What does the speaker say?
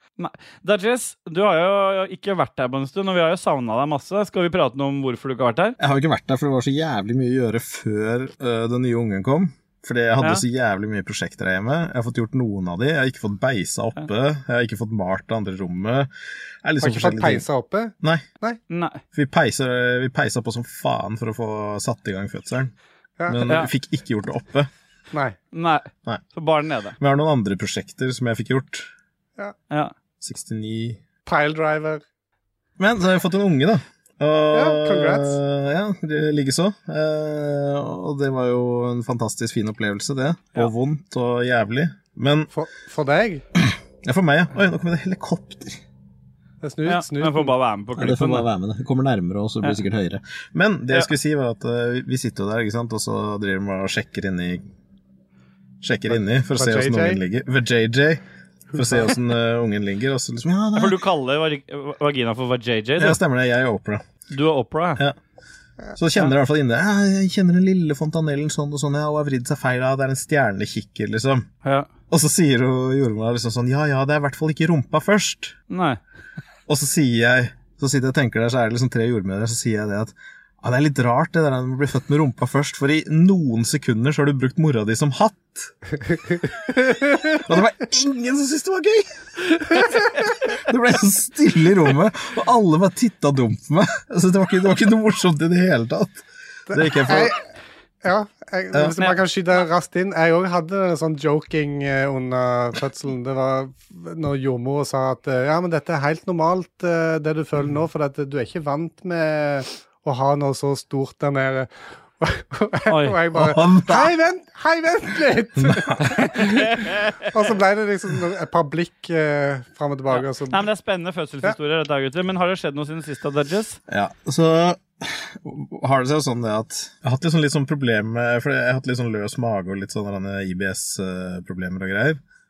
Nei. Dajis, du har jo ikke vært her på en stund, og vi har jo savna deg masse. Skal vi prate noe om hvorfor du ikke har vært her? Jeg har jo ikke vært der, for det var så jævlig mye å gjøre før øh, den nye ungen kom. Fordi jeg hadde Ja. så jævlig mye prosjekter her hjemme. Jeg har fått gjort noen av de. Jeg har ikke fått beisa oppe. Jeg har ikke fått malt det andre rommet. Det er litt Har sånn ikke fått forskjellige ting. peisa oppe? Nei. Nei. Vi peisa, vi peisa på som sånn faen for å få satt i gang fødselen. Ja. Men Ja. vi fikk ikke gjort det oppe. Nei. Nei. Nei. Så barn nede. Men jeg har noen andre prosjekter som jeg fikk gjort. Ja. 69 Piledriver. Men så har jeg fått en unge, da. Og, eh, Ja, congrats. Ja, det- likeså. Eh, og det var jo en fantastisk fin opplevelse, det. Og Ja. vondt og jævlig. Men For, for deg? ja, for meg, ja. Oi, nå kommer det helikopter. Det er snut, Ja, snuten. men får bare være med på Ja, det får klippen. bare da. være med det. Det kommer nærmere, og så blir det sikkert høyere. Men det jeg skulle si, var at eh, vi sitter jo der, ikke sant, og så driver vi og sjekker inni Sjekker inni for å Hva se åssen JJ? ungen ligger. Ved JJ. For å se åssen ungen ligger. Og så liksom Ja, For det du kaller vag- vagina for ja, JJ? Du, stemmer det. Jeg er Opera. du er opera? Ja. Så kjenner du i hvert fall inne «Ja, Jeg kjenner den lille fontanellen sånn og sånn, ja, og har vridd seg feil av, det er en stjernekikker, liksom. Ja. Og så sier hun jordmora liksom sånn, ja ja, det er i hvert fall ikke rumpa først. Nei. Og så sier jeg, så sitter jeg og tenker der, så er det liksom tre jordmødre, så sier jeg det at ja, det er litt rart det der med å bli født med rumpa først, for i noen sekunder så har du brukt mora di som hatt. Og det var ingen som syntes det var gøy! Det ble så stille i rommet, og alle bare titta dumt på meg. Altså, det, var ikke, det var ikke noe morsomt i det hele tatt. Det gikk jeg for. Jeg, ja, jeg, Ja. hvis jeg bare kan skyte raskt inn Jeg òg hadde en sånn joking eh, under fødselen. Det var når jordmor sa at eh, ja, men dette er helt normalt, eh, det du føler nå, for at du er ikke vant med å ha noe så stort der nede. Og Oi. jeg bare Å, nei. Hei, vent! Hei, vent litt! og så ble det liksom et par blikk eh, fram og tilbake, og så Nei, men Det er spennende fødselshistorier, dette, her, gutter. Men har det skjedd noe siden sist? da, Dodges? Ja, så har det seg jo sånn det at jeg har hatt litt sånn, litt sånn problem med For jeg har hatt litt sånn løs mage og litt sånne IBS-problemer eh, og greier.